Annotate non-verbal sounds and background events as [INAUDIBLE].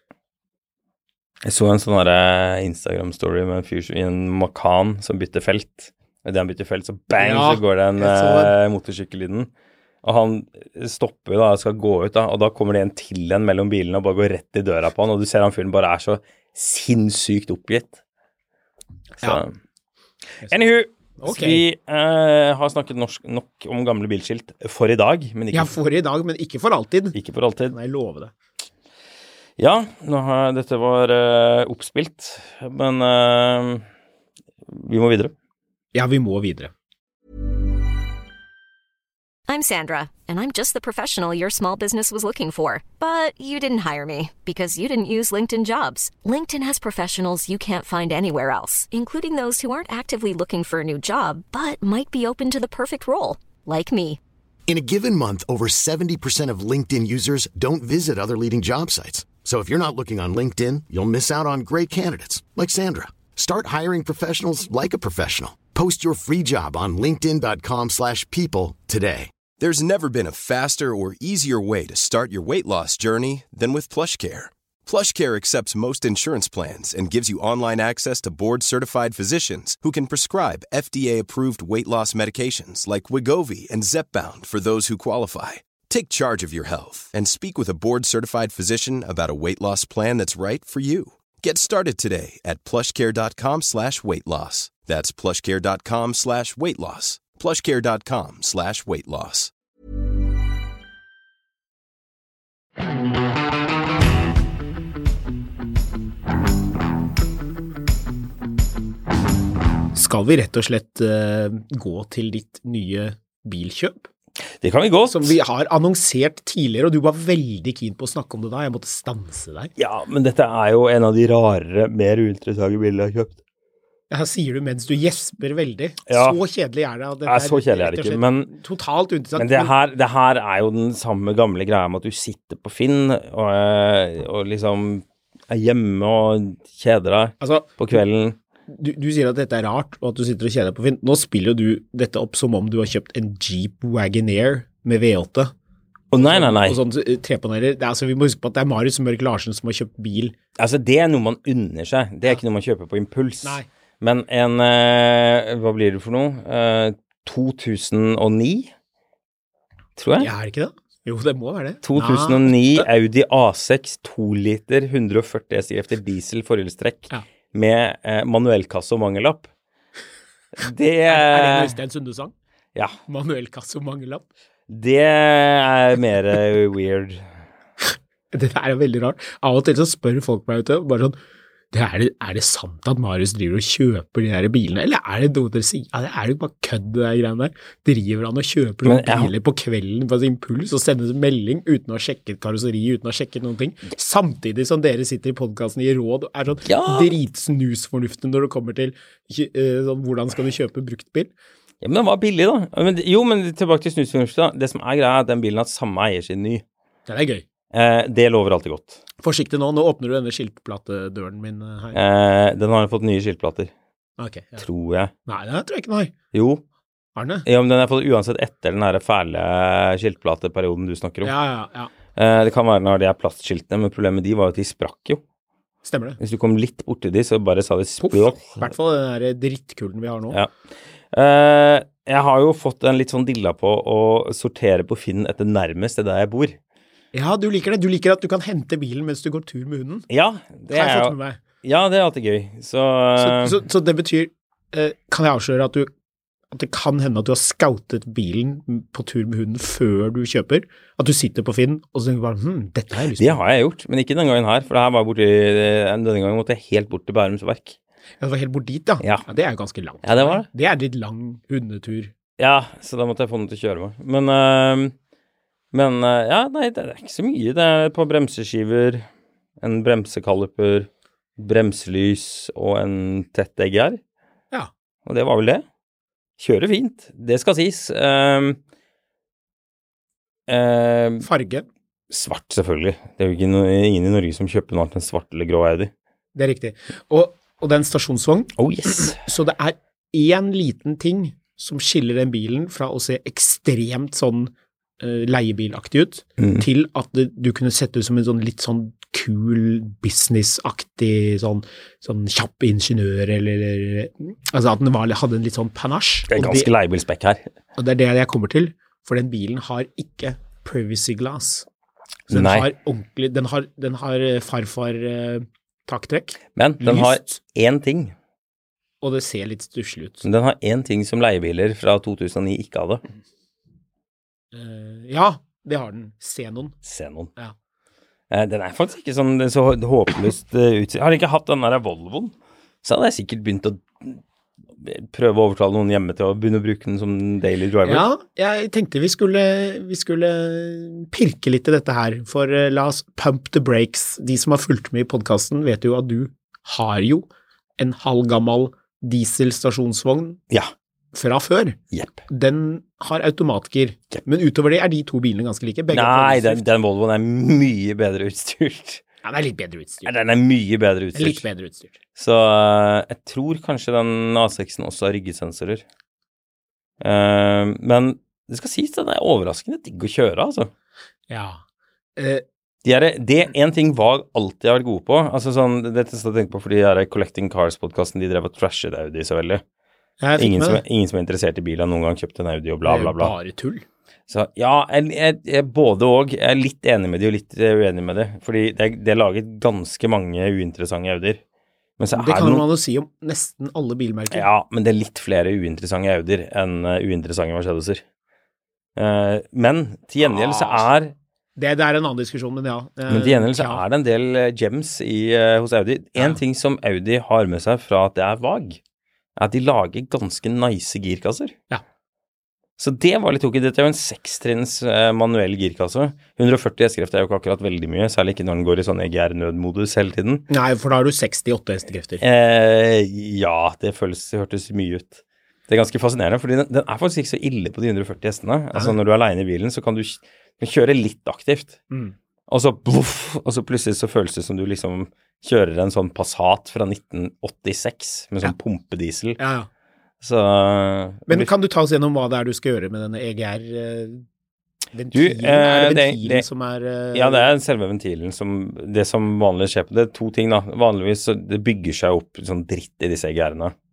Jeg så en sånn derre Instagram-story med en fyr som- i en Macan som bytter felt. Og Idet han bytter felt, så bang, Ja, så går det en jeg så eh, motorsykkel i den. Og han stopper jo da og skal gå ut, da, og da kommer det en til en mellom bilene og bare går rett i døra på han, og du ser han fyren bare er så sinnssykt oppgitt. Så Ja. Anywho, Ok. vi eh, har snakket norsk, nok om gamle bilskilt for i dag, men ikke, Ja, for i dag, men ikke for alltid. ikke for alltid. Nei, love det. Ja, nå har jeg, dette var eh, oppspilt, men eh, vi må videre. Ja, vi må videre. I'm Sandra, and I'm just the professional your small business was looking for. But you didn't hire me because you didn't use LinkedIn jobs. LinkedIn has professionals you can't find anywhere else, including those who aren't actively looking for a new job but might be open to the perfect role, like me. In a given month, over 70% of LinkedIn users don't visit other leading job sites. So if you're not looking on LinkedIn, you'll miss out on great candidates like Sandra. Start hiring professionals like a professional. Post your free job on linkedin.com/people slash people today. There's never been a faster or easier way to start your weight loss journey than with PlushCare. PlushCare accepts most insurance plans and gives you online access to board-certified physicians who can prescribe FDA-approved weight loss medications like Wigovi and Zepbound for those who qualify. Take charge of your health and speak with a board-certified physician about a weight loss plan that's right for you. Get started today at plushcare.com slash weight loss. That's plushcare.com slash weight loss. plushcare.com slash weight loss. Skal vi rett og slett eh, gå til ditt nye bilkjøp, Det kan vi godt. som vi har annonsert tidligere, og du var veldig keen på å snakke om det da. Jeg måtte stanse deg. Ja, men dette er jo en av de rarere, mer uinteressante bilene jeg har kjøpt. Ja, sier du mens du gjesper veldig. Ja. Så kjedelig er det. at dette Nei, så kjedelig er det rett og ikke, slett men- Totalt uinteressant. Men det her, det her er jo den samme gamle greia med at du sitter på Finn og, eh, og liksom er hjemme og kjeder deg Altså, på kvelden. du, du sier at dette er rart, og at du sitter og kjeder deg på Finn. Nå spiller jo du dette opp som om du har kjøpt en Jeep Wagoneer med V8 Å nei, nei, nei. og sånn eh, trepaneler. Det er, altså, vi må huske på at det er Marius Mørk Larsen som har kjøpt bil. Altså, det er noe man unner seg. Det er ikke noe man kjøper på impuls. Nei. Men en eh, Hva blir det for noe? Eh, 2009, tror jeg. Ja, er det ikke det? Jo, det må være det. 2009 Audi A6 2 liter 140 hestekrefter diesel forhjulstrekk Ja. med eh, manuellkasse og mangellapp. Det Nei, [LAUGHS] er det en Øystein Sunde-sang? Ja. Manuel Casso Mangelapp? Det er mer eh, weird. Det der er veldig rart. Av og til så spør folk meg ute, bare sånn det er, det, er det sant at Marius driver og kjøper de der bilene, eller er det noe dere sier? Ja, det er jo bare kødd, det der greiene der. Driver han og kjøper noen Men jeg- biler på kvelden på sin impuls og sender en melding uten å ha sjekket karosseri, uten å ha sjekket noen ting, samtidig som dere sitter i podkasten og gir råd og er sånn Ja. dritsnusfornuftig når det kommer til kjø- eh, sånn, hvordan skal du kjøpe bruktbil? Ja, men den var billig, da. Ja, Men, jo, men tilbake til snusfornuftet. da. Det som er greia, er at den bilen har samme eier siden ny. Ja, det er gøy. Eh, det lover alltid godt. Forsiktig nå, nå åpner du denne skiltplatedøren min eh, her. Eh, den har fått nye skiltplater, Ok. Ja. tror jeg. Nei, det tror jeg ikke den har. Jo, Har den det? ja, men den har fått uansett etter den der fæle skiltplateperioden du snakker om. Ja, ja, ja. Eh, det kan være når de er plastskiltene, men problemet med de var jo at de sprakk jo. Stemmer det. Hvis du kom litt borti de, så bare sa de Poff. språk. I hvert fall den der drittkulden vi har nå. Ja. Eh, jeg har jo fått en litt sånn dilla på å sortere på Finn etter nærmest det der jeg bor. Ja, du liker det. Du liker at du kan hente bilen mens du går tur med hunden. Ja, Det det har er jeg fått jo med meg. Ja, det er alltid gøy. Så, Så, eh, så, så det betyr eh, Kan jeg avsløre at du at det kan hende at du har scoutet bilen på tur med hunden før du kjøper? At du sitter på Finn og så tenker du bare hm, dette har jeg lyst det til. har jeg gjort, men ikke den gangen her. For det her var borti eh, Denne gangen måtte jeg helt bort til Bærums Verk. Ja, det var helt bort dit, da. Ja. det er jo ganske langt. Ja, det var det. Det er litt lang hundetur. Ja, så da måtte jeg få noen til å kjøre meg. Men eh, Men eh, ja, nei, det er ikke så mye. Det er et par bremseskiver, en bremsekaliper, bremselys og en tett egg her. Ja. Og det var vel det. Kjører fint, det skal sies. Ehm, ehm, Farge, svart, selvfølgelig. Det er jo ikke no ingen i Norge som kjøper noe annet enn svart eller grå Audi. det er riktig. Og, og den stasjonsvogn Oh yes! Så det er én liten ting som skiller den bilen fra å se ekstremt sånn eh, leiebilaktig ut, Mm. til at det, du kunne sett ut som en sånn litt sånn kul, businessaktig sånn, sånn kjapp ingeniør, eller, eller Altså at den var, hadde en litt sånn panache. Det er og, ganske det, leiebilspekk her. og det er det jeg kommer til, for den bilen har ikke privacy glass. Så den Nei. har ordentlig Den har, den har eh, farfar-takktrekk, Men den har Lyst. én ting. og det ser litt stusslig ut. Den har én ting som leiebiler fra 2009 ikke hadde. Eh, ja, det har den. Xenon. Xenon. Ja. Eh, Den er faktisk ikke sånn så hå- håpløst eh, utseende. Hadde jeg ikke hatt den der Volvoen, så hadde jeg sikkert begynt å prøve å overtale noen hjemme til å begynne å bruke den som daily driver. Ja, jeg tenkte vi skulle, vi skulle pirke litt i dette her, for eh, la oss pump the breaks. De som har fulgt med i podkasten, vet jo at du har jo en halvgammal dieselstasjonsvogn Ja. fra før. Jepp. Den har automatgir, Yep. men utover det er de to bilene ganske like. Begge har Nei, den, forhjulsdrift. den Volvoen er mye bedre utstyrt. ja, den er litt bedre Nei, utstyrt. Den er mye bedre Litt utstyrt. bedre utstyrt. Så eh, jeg tror kanskje den A6-en også har ryggesensorer. Eh, men det skal sies, den er overraskende digg å kjøre, altså. Ja. Eh, De er, det en ting Vag alltid har vært gode på altså sånn, Dette skal jeg tenke på fordi de her Collecting Cars-podkasten de drev og trashet Audi så veldig. jeg fikk Ingen med som, det. ingen som er interessert i biler, har noen gang kjøpt en Audi og bla, Det er bla, jo bla. Bare tull. Så ja, jeg, jeg, jeg, både og. Jeg er litt enig med de og litt eh, uenig med de. Fordi det er, det er laget ganske mange uinteressante Audier. Men så Det er kan det noen man jo si om nesten alle bilmerker. Ja, men det er litt flere uinteressante Audier enn eh, uinteressante Mercedeser. Eh, men til gjengjeld så Ah, er Det, det er en annen diskusjon, men ja. Eh, Men til gjengjeld så ja. er det en del eh, gems i, eh, hos Audi. En Ja. ting som Audi har med seg fra at det er vag, er at de lager ganske nice girkasser. Ja. Så det var litt ok. Dette er jo en sekstrinns eh, manuell girkasse. 140 hestekrefter er jo ikke akkurat veldig mye, særlig ikke når den går i sånn EGR-nødmodus hele tiden. Nei, for da har du 68 hestekrefter. Eh, ja, det føles, det hørtes mye ut. Det er ganske fascinerende, fordi den, den er faktisk ikke så ille på de 140 hestene. Altså Når du er aleine i bilen, så kan du kj- kan kjøre litt aktivt. Mm. Og så bluff, og så plutselig så føles det som du liksom kjører en sånn Passat fra 1986 med sånn pumpediesel. Ja, ja. Så Men det blir- kan du ta oss gjennom hva det er du skal gjøre med denne EGR? eh, Ventilen? Du, eh, er det det- ventilen det- som er eh, Ja, det er selve ventilen som Det som vanligvis skjer på Det er to ting, da. Vanligvis så det bygger seg opp sånn dritt i disse EGR-ene.